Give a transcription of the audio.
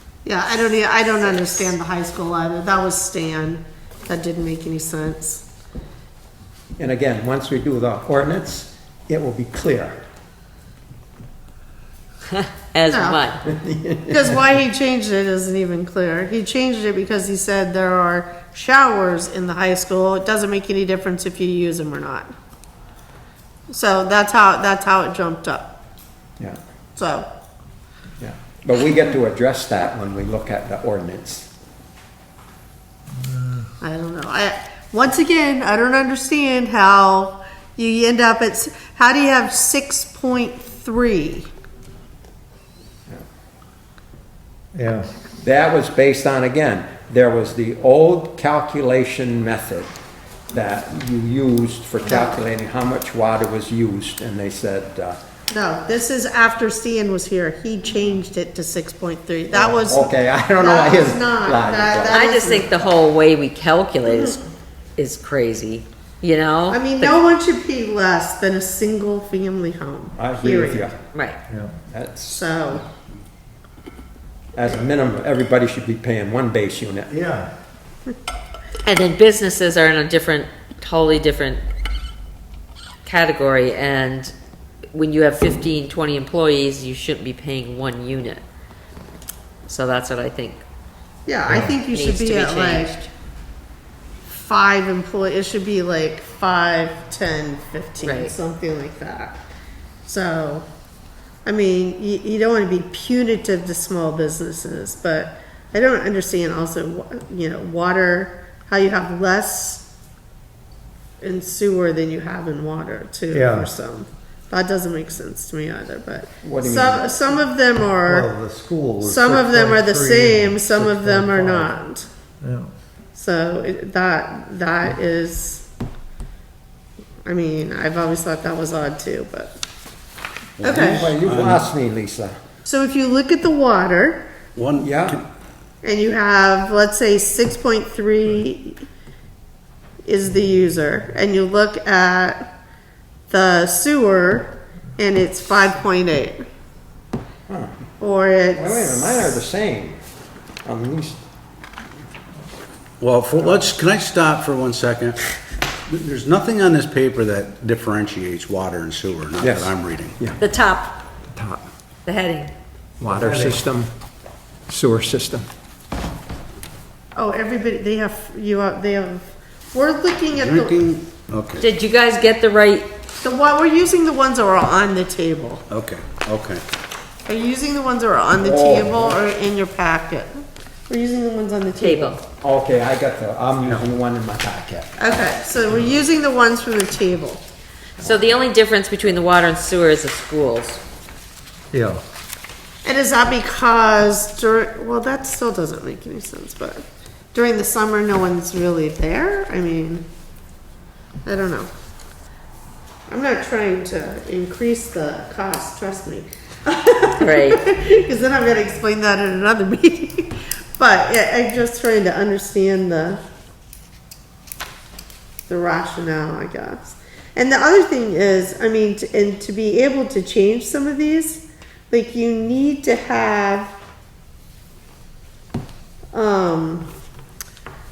Yeah, I don't, e- I don't understand the high school either. That was Stan. That didn't make any sense. And again, once we do the ordinance, it will be clear. as No. what? Because why he changed it isn't even clear. He changed it because he said there are showers in the high school. It doesn't make any difference if you use them or not. So that's how, that's how it jumped up. Yeah, So, yeah. But we get to address that when we look at the ordinance. I don't know. I, once again, I don't understand how you end up at, s- how do you have six point three? Yeah, That was based on, again, there was the old calculation method that you used for calculating how much water was used, and they said, uh, No, this is after Stan was here. He changed it to six point three. That was. okay, I don't know That his was not- logic, that- but- that- I just think the whole way we calculate is, is crazy, you know? Mm-hmm. I mean, The- no one should pay less than a single family home. I agree with you. period. Right, yeah. That's, So, as a minimum, everybody should be paying one base unit. Yeah. and then businesses are in a different, totally different category, and when you have 15, 20 employees, you shouldn't be paying one unit. So that's what I think yeah, I think you should needs to be be at like changed. five employee, it should be like five, ten, fifteen, Right. something like that. So, I mean, you, you don't wanna be punitive to small businesses, but I don't understand also, wh- you know, water, how you have less in sewer than you have in water too, Yeah. for some. That doesn't make sense to me either, but What do you some, some of them are, Well, the school was some of them are the 6.3 same, and some of them are 6.5. not. Yeah. So it, that that is, I mean, I've always thought that was odd too, but okay. Well, you've lost me, Lisa. So if you look at the water One, Yeah. can- and you have, let's say, six point three is the user, and you look at the sewer and it's five point eight. Or Wait a minute, mine it's, are the same on these. well, for, let's, can I stop for one second? There's nothing on this paper that differentiates water and sewer, not that Yes. I'm reading. the top, Top. the heading. Water system, sewer system. oh, everybody, they have, you have, they have, we're looking at the, Drinking, okay, Did you guys get the right, the, one- we're using the ones that are on the table. okay, okay. Are you using the ones that are on the Oh. table or in your packet? We're using the ones on the Table. table. Okay, I got the, I'm using the one in my pocket. Okay, so we're using the ones from the table. so the only difference between the water and sewer is the schools. Yeah, And is that because during, well, that still doesn't make any sense, but during the summer, no one's really there? I mean, I don't know. I'm not trying to increase the cost, trust me. Right. Because then I'm gonna explain that in another meeting. But yeah, I'm just trying to understand the the rationale, I guess. And the other thing is, I mean, t- and to be able to change some of these, like you need to have um